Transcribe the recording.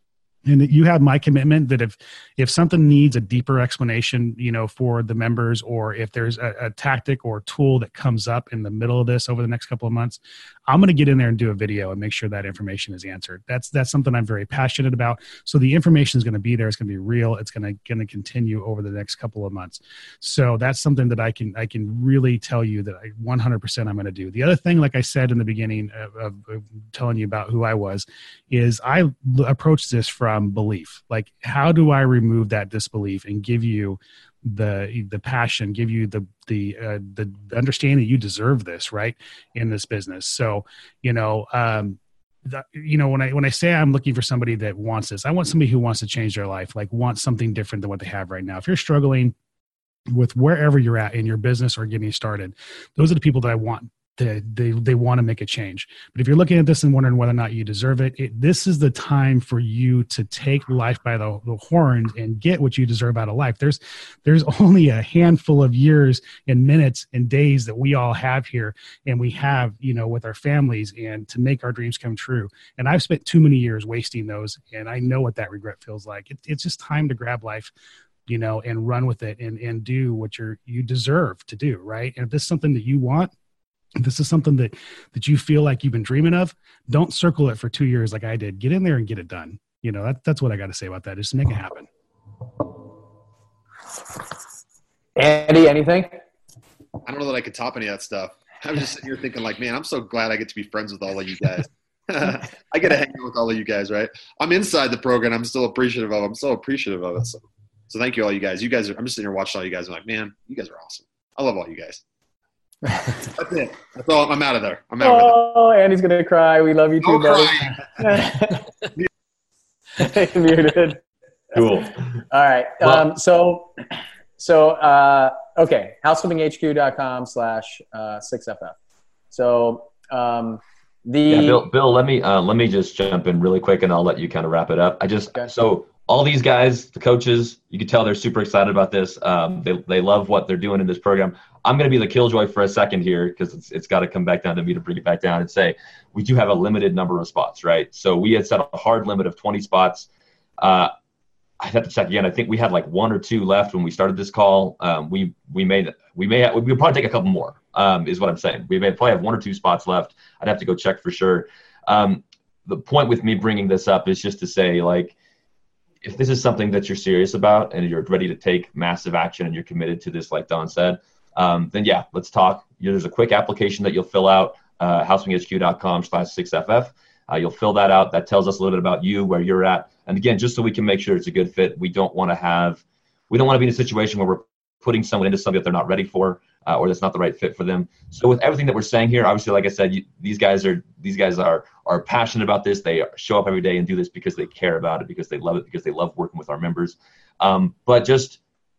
and you have my commitment that if if something needs a deeper explanation you know for the members or if there's a, a, tactic or tool that comes up in the middle of this over the next couple of months i'm going to get in there and do a video and make sure that information is answered. That's that's something i'm very passionate about. So the information is going to be there. It's going to be real. It's going to going to continue over the next couple of months. So that's something that i can i can really tell you that i 100% i'm going to do. The other thing like i said in the beginning of, of, telling you about who i was is i approached this from from belief. Like how do i remove that disbelief and give you the the passion give you the the uh, the understanding you deserve this right in this business? So you know um the, you know when i when i say i'm looking for somebody that wants this i want somebody who wants to change their life like wants something different than what they have right now. If you're struggling with wherever you're at in your business or getting started those are the people that i want they they, they want to make a change. But if you're looking at this and wondering whether or not you deserve it, it this is the time for you to take life by the, the horns and get what you deserve out of life. There's there's only a handful of years and minutes and days that we all have here and we have you know with our families and to make our dreams come true. And i've spent too many years wasting those and i know what that regret feels like. It, it's just time to grab life you know and run with it and and do what you're you deserve to do right? And if this is something that you want this is something that that you feel like you've been dreaming of don't circle it for two years like i did. Get in there and get it done. You know that, that's what i got to say about that. Just make it happen. Andy anything? I don't know that i could top any of that stuff. I was just sitting here thinking like man i'm so glad i get to be friends with all of you guys. I get to hang out with all of you guys right? I'm inside the program. I'm still appreciative of i'm so appreciative of it. So, so thank you all you guys. You guys are i'm just sitting here watching all you guys. I'm like man you guys are awesome. I love all you guys that's it. That's all. I'm out of there. I'm out. Oh, Andy's gonna cry. We love you too, buddy. Muted. Cool. All right. Um, so, so uh, okay. Houseflippinghq.com slash uh, six ff. So um, the yeah, Bill. Bill, let me uh, let me just jump in really quick, and I'll let you kind of wrap it up. I just okay. so all these guys, the coaches, you can tell they're super excited about this. Um, they, they love what they're doing in this program. I'm going to be the killjoy for a second here because it's, it's got to come back down to me to bring it back down and say we do have a limited number of spots, right? So we had set a hard limit of 20 spots. Uh, I have to check again. I think we had like one or two left when we started this call. Um, we we made we may have, we'll probably take a couple more. Um, is what I'm saying. We may probably have one or two spots left. I'd have to go check for sure. Um, the point with me bringing this up is just to say like if this is something that you're serious about and you're ready to take massive action and you're committed to this, like Don said, um, then yeah, let's talk. There's a quick application that you'll fill out, uh, houseflippinghq.com slash 6FF. Uh, you'll fill that out. That tells us a little bit about you, where you're at. And again, just so we can make sure it's a good fit, we don't want to have, we don't want to be in a situation where we're putting someone into something that they're not ready for uh, or that's not the right fit for them. So with everything that we're saying here, obviously, like I said, you, these guys are these guys are are passionate about this. They show up every day and do this because they care about it, because they love it, because they love working with our members. Um, but just